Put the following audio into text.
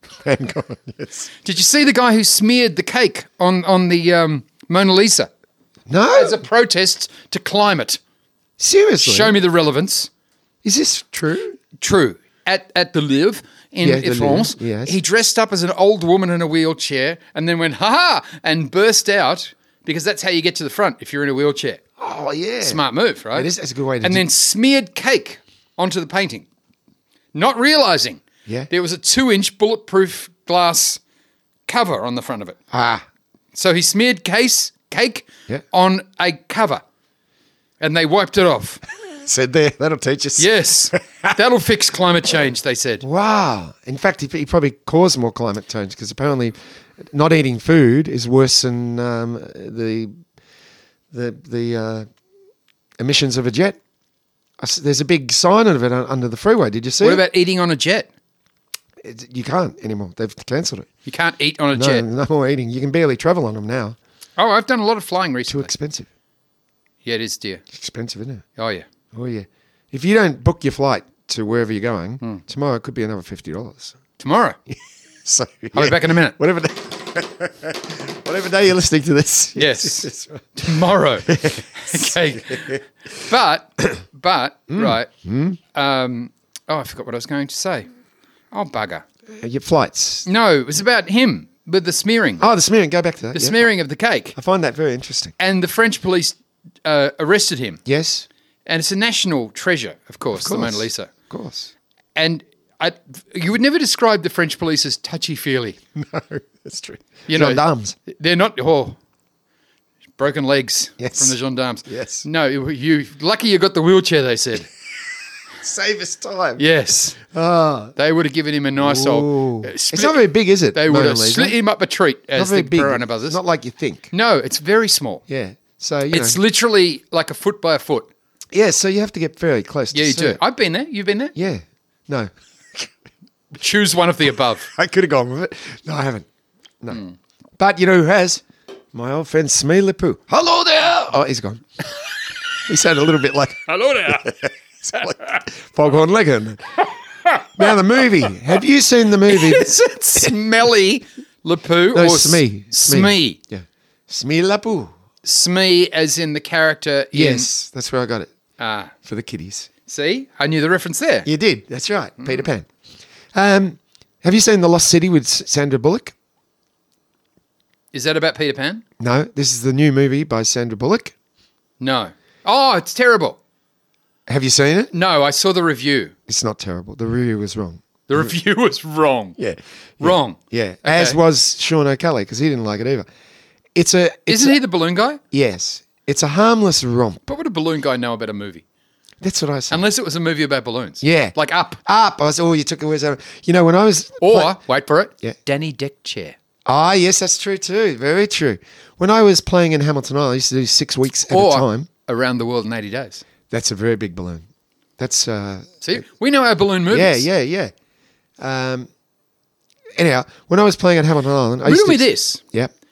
Van Gogh. Yes. Did you see the guy who smeared the cake on on the um, Mona Lisa No. as a protest to climate? Seriously. Show me the relevance. Is this true? True. At at the Louvre in Yeah, the Louvre, France, yes. he dressed up as an old woman in a wheelchair and then went ha ha and burst out because that's how you get to the front if you're in a wheelchair. Oh yeah. Smart move, right? It is- that's a good way to And do- then smeared cake onto the painting, not realizing Yeah. there was a two-inch bulletproof glass cover on the front of it. Ah. So he smeared case cake Yeah. on a cover, and they wiped it off. Said there. That'll teach us. Yes, that'll fix climate change. They said. Wow. In fact, he, he probably caused more climate change because apparently not eating food is worse than um, the the the uh, emissions of a jet. I s- There's a big sign of it un- under the freeway. Did you see? What it? about eating on a jet? It's- you can't anymore. They've cancelled it. You can't eat on a No, jet. no more eating. You can barely travel on them now. Oh, I've done a lot of flying Too recently. expensive. Yeah, it is, dear. It's expensive, isn't it? Oh yeah. Oh yeah. If you don't book your flight to wherever you're going Hmm. tomorrow, it could be another fifty dollars. Tomorrow. So I'll yeah. be back in a minute. Whatever. Day, whatever day you're listening to this. Yes. tomorrow. okay. But, but, Hmm. right. Um, oh, I forgot what I was going to say. Oh, bugger. Uh, Your flights. No, it was about him with the smearing, Oh, the smearing. Go back to that. the yeah. smearing of the cake. I find that very interesting. And the French police uh, arrested him. Yes. And it's a national treasure, of course, the Mona course. Lisa. Of course. And I, you would never describe the French police as touchy feely. No, that's true. You know, Gendarmes. They're not. Oh, broken legs Yes. from the gendarmes. Yes. No, you- you lucky you got the wheelchair. They said Save us time. yes. They would have given him a nice Ah. Ooh. old. uh, It's split- not very big, is it? They would Mona have Lisa? slit him up a treat Not as very the big. piranha buzzers. It's not like you think. no, it's very small. Yeah. So you It's know. literally like a foot by a foot. yeah. So you have to get fairly close. Yeah, to you see do. it. I've been there. You've been there. Yeah. No, Choose one of the above. I could have gone with it. No, I haven't. No. Hmm. But you know who has? My old friend Smee Lipu. Hello there. Oh, he's gone. he sounded a little bit like Hello there. like Foghorn Leghorn. now the movie. Have you seen the movie? Is it smelly Lapu No, or Smee. Smee. Yeah. Smee Lapu. Smee as in the character. in- Yes, that's where I got it Ah, for the kiddies. see, I knew the reference there. You did. That's right. Mm. Peter Pan. Um, have you seen The Lost City with S- Sandra Bullock? Is that about Peter Pan? No, this is the new movie by Sandra Bullock. No. Oh, it's terrible. Have you seen it? No, I saw the review. It's not terrible. The review was wrong. The review was wrong. Yeah. Wrong. Yeah. As Okay. was Sean O'Kelly because he didn't like it either. It's a. It's Isn't a- he the balloon guy? Yes. It's a harmless romp. What would a balloon guy know about a movie? That's what I said. Unless it was a movie about balloons. Yeah. Like Up. up. I was, oh, you took it words out. of- You know, when I was. Or, wait for it, Yeah. Danny Deck Chair. Ah, yes, that's true too. Very true. When I was playing in Hamilton Island, I used to do six weeks at Or a time. Around the World in 80 Days. That's a very big balloon. That's. uh See, we know our balloon movies. Yeah, yeah, yeah. Um, anyhow, when I was playing at Hamilton Island, I used Riddle me to. this. Yeah.